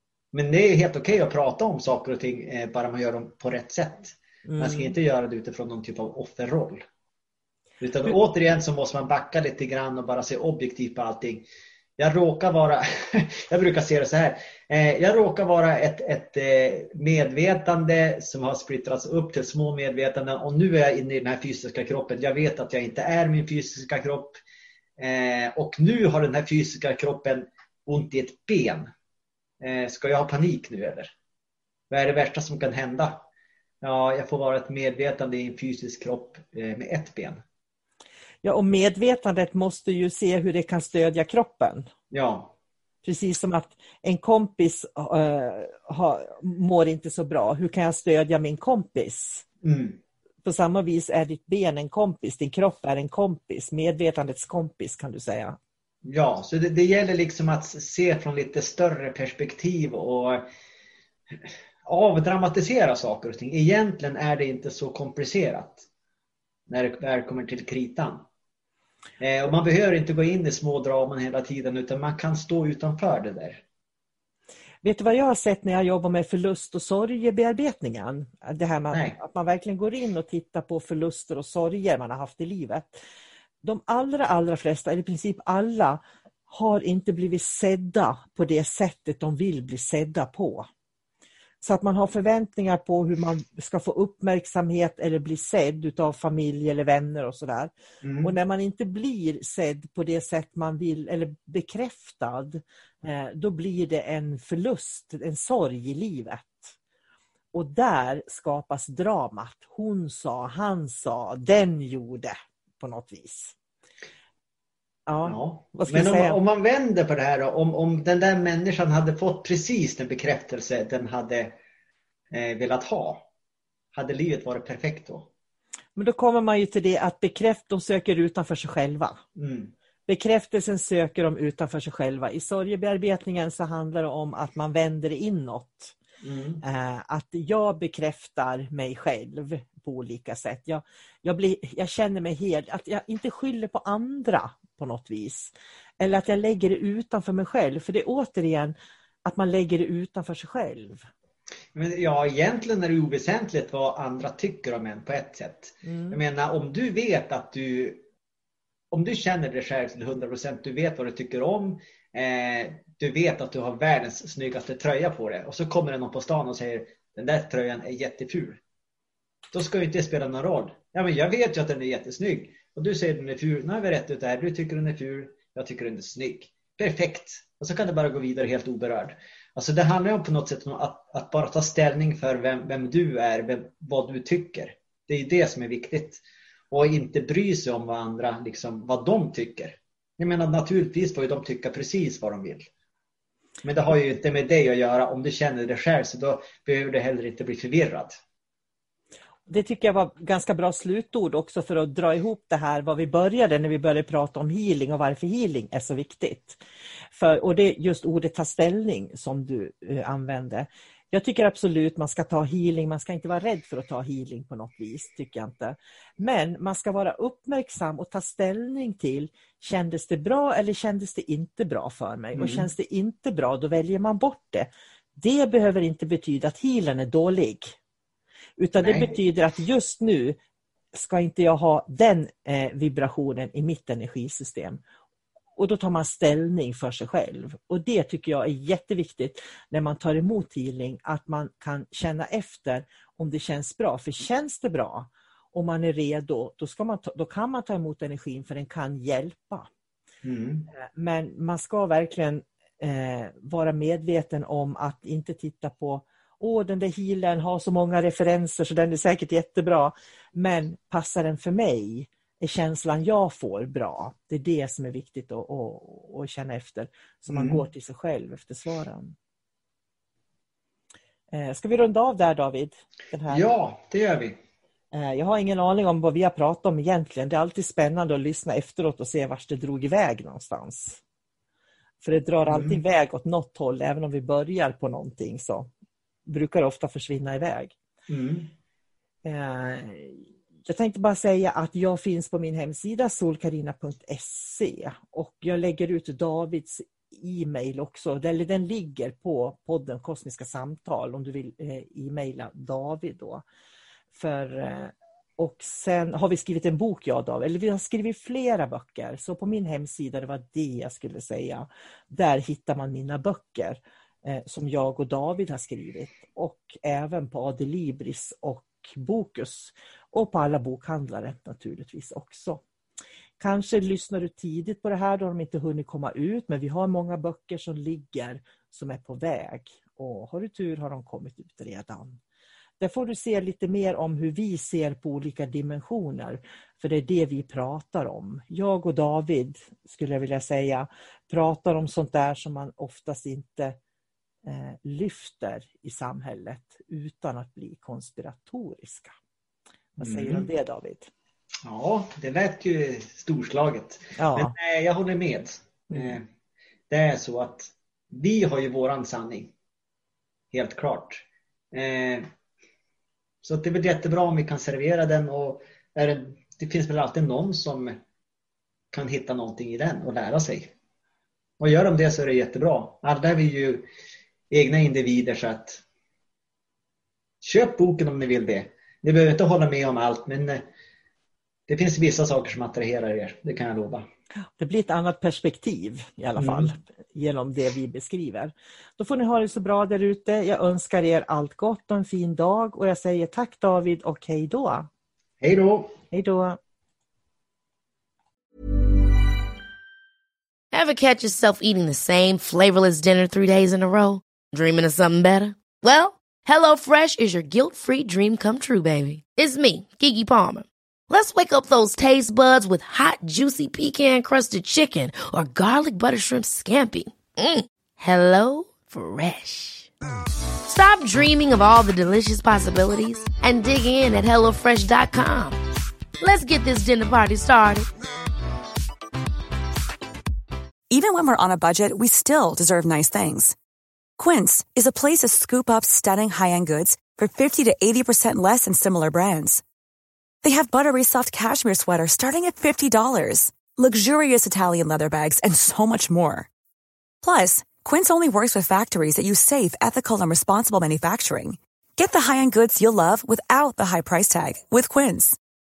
Men det är helt okej att prata om saker och ting eh, bara man gör dem på rätt sätt. Man ska Mm. inte göra det utifrån någon typ av offerroll. Utan återigen så måste man backa lite grann och bara se objektivt på allting. Jag råkar vara, jag brukar se det så här. Eh, Jag råkar vara ett, ett eh, medvetande som har splittrats upp till små medvetanden och nu är jag inne i den här fysiska kroppen. Jag vet att jag inte är min fysiska kropp. Och nu har den här fysiska kroppen ont i ett ben. Eh, Ska jag ha panik nu eller? Vad är det värsta som kan hända? Ja, jag får vara ett medvetande i en fysisk kropp eh, med ett ben. Ja, och medvetandet måste ju se hur det kan stödja kroppen. Ja, Precis som att en kompis eh, har, mår inte så bra. Hur kan jag stödja min kompis? mm. På samma vis är ditt ben en kompis, din kropp är en kompis, medvetandets kompis kan du säga. Ja så det, det gäller liksom att se från lite större perspektiv och avdramatisera saker och ting. Egentligen är det inte så komplicerat när det väl kommer till kritan. Eh, Och man behöver inte gå in i små draman hela tiden utan man kan stå utanför det där. Vet du vad jag har sett när jag jobbar med förlust och sorgebearbetningen? Det här med Nej. att man verkligen går in och tittar på förluster och sorger man har haft i livet. De allra, allra flesta, eller i princip alla, har inte blivit sedda på det sättet de vill bli sedda på. Så att man har förväntningar på hur man ska få uppmärksamhet eller bli sedd utav familj eller vänner och sådär. Mm. Och när man inte blir sedd på det sätt man vill eller bekräftad, eh, då blir det en förlust, en sorg i livet. Och där skapas dramat. Hon sa, han sa, den gjorde på något vis. Ja, Ja. vad ska Men om, säga? om man vänder på det här då, om, om den där människan hade fått precis den bekräftelse den hade eh, velat ha. Hade livet varit perfekt då? Men då kommer man ju till det att bekräft, de söker utanför sig själva. Mm. Bekräftelsen söker de utanför sig själva. I sorgebearbetningen så handlar det om att man vänder inåt. Mm. Eh, att jag bekräftar mig själv på olika sätt. Jag, jag, blir, jag känner mig helt, att jag inte skyller på andra på något vis. Eller att jag lägger det utanför mig själv. För det är återigen att man lägger det utanför sig själv. Men ja, egentligen är det oväsentligt vad andra tycker om en på ett sätt. Mm. Jag menar om du vet att du om du känner dig själv till 100%, du vet vad du tycker om, eh, du vet att du har världens snyggaste tröja på dig och så kommer det någon på stan och säger den där tröjan är jätteful. Då ska ju inte spela någon roll. Ja, men jag vet ju att den är jättesnygg och du säger att den är ful. Nu har vi rätt ut det här. Du tycker den är ful, jag tycker den är snygg. Perfekt! Och så kan du bara gå vidare helt oberörd. Alltså det handlar ju på något sätt om att, att bara ta ställning för vem, vem du är, vem, vad du tycker. Det är det som är viktigt. Och inte bry sig om vad andra, liksom, vad de tycker. Jag menar naturligtvis får ju de tycka precis vad de vill. Men det har ju inte med dig att göra. Om du känner det själv så då behöver du heller inte bli förvirrad. Det tycker jag var ganska bra slutord också för att dra ihop det här vad vi började när vi började prata om healing och varför healing är så viktigt. För, och det är just ordet ta ställning som du uh, använde. Jag tycker absolut man ska ta healing, man ska inte vara rädd för att ta healing på något vis, tycker jag inte. Men man ska vara uppmärksam och ta ställning till, kändes det bra eller kändes det inte bra för mig? Mm. Och känns det inte bra, då väljer man bort det. Det behöver inte betyda att healen är dålig. Utan Nej. det betyder att just nu ska inte jag ha den eh, vibrationen i mitt energisystem. Och då tar man ställning för sig själv. Och det tycker jag är jätteviktigt när man tar emot healing, att man kan känna efter om det känns bra. För känns det bra och man är redo, då, ska man ta, då kan man ta emot energin för den kan hjälpa. Mm. Eh, men man ska verkligen eh, vara medveten om att inte titta på Åh, den där healern har så många referenser så den är säkert jättebra. Men passar den för mig? är känslan jag får bra? Det är det som är viktigt att, att, att känna efter. Så man mm. går till sig själv efter svaren. Eh, ska vi runda av där David? Ja, det gör vi. Eh, jag har ingen aning om vad vi har pratat om egentligen. Det är alltid spännande att lyssna efteråt och se vart det drog iväg någonstans. För det drar alltid mm. iväg åt något håll, även om vi börjar på någonting så brukar ofta försvinna iväg. Mm. Eh, jag tänkte bara säga att jag finns på min hemsida solkarina.se och jag lägger ut Davids e-mail också. Den ligger på podden Kosmiska samtal om du vill eh, e-maila David. Då. För, eh, och sen har vi skrivit en bok, jag och David, eller vi har skrivit flera böcker. Så på min hemsida, det var det jag skulle säga, där hittar man mina böcker Eh, som jag och David har skrivit. Och även på Adelibris och Bokus och på alla bokhandlare naturligtvis också. Kanske lyssnar du tidigt på det här då de inte hunnit komma ut men vi har många böcker som ligger som är på väg och har du tur har de kommit ut redan. Där får du se lite mer om hur vi ser på olika dimensioner. För det är det vi pratar om. Jag och David, skulle jag vilja säga, pratar om sånt där som man oftast inte eh, lyfter i samhället utan att bli konspiratoriska. Vad säger du om mm. det David? Ja, det lät ju storslaget. Ja. Men nej, eh, jag håller med. Mm. Eh, det är så att vi har ju våran sanning. Helt klart. Eh, så det är väl jättebra om vi kan servera den och det, det finns väl alltid någon som kan hitta någonting i den och lära sig. Och gör de det så är det jättebra. Alla är vi ju egna individer så att köp boken om ni vill det. Ni behöver inte hålla med om allt men eh, det finns vissa saker som attraherar er, det kan jag lova. Det blir ett annat perspektiv i alla fall mm. genom det vi beskriver. Då får ni ha det så bra där ute. Jag önskar er allt gott och en fin dag och jag säger tack David och hej då. Hej då. Hej då. Have catch yourself eating the same flavorless dinner three days in a row? Dreaming of something better? Well, HelloFresh is your guilt-free dream come true, baby. It's me, Gigi Palmer. Let's wake up those taste buds with hot, juicy pecan-crusted chicken or garlic butter shrimp scampi. Mm. Hello Fresh. Stop dreaming of all the delicious possibilities and dig in at HelloFresh.com. Let's get this dinner party started. Even when we're on a budget, we still deserve nice things. Quince is a place to scoop up stunning high-end goods for 50 to 80% less than similar brands. They have buttery soft cashmere sweaters starting at $50, luxurious Italian leather bags, and so much more. Plus, Quince only works with factories that use safe, ethical, and responsible manufacturing. Get the high-end goods you'll love without the high price tag with Quince.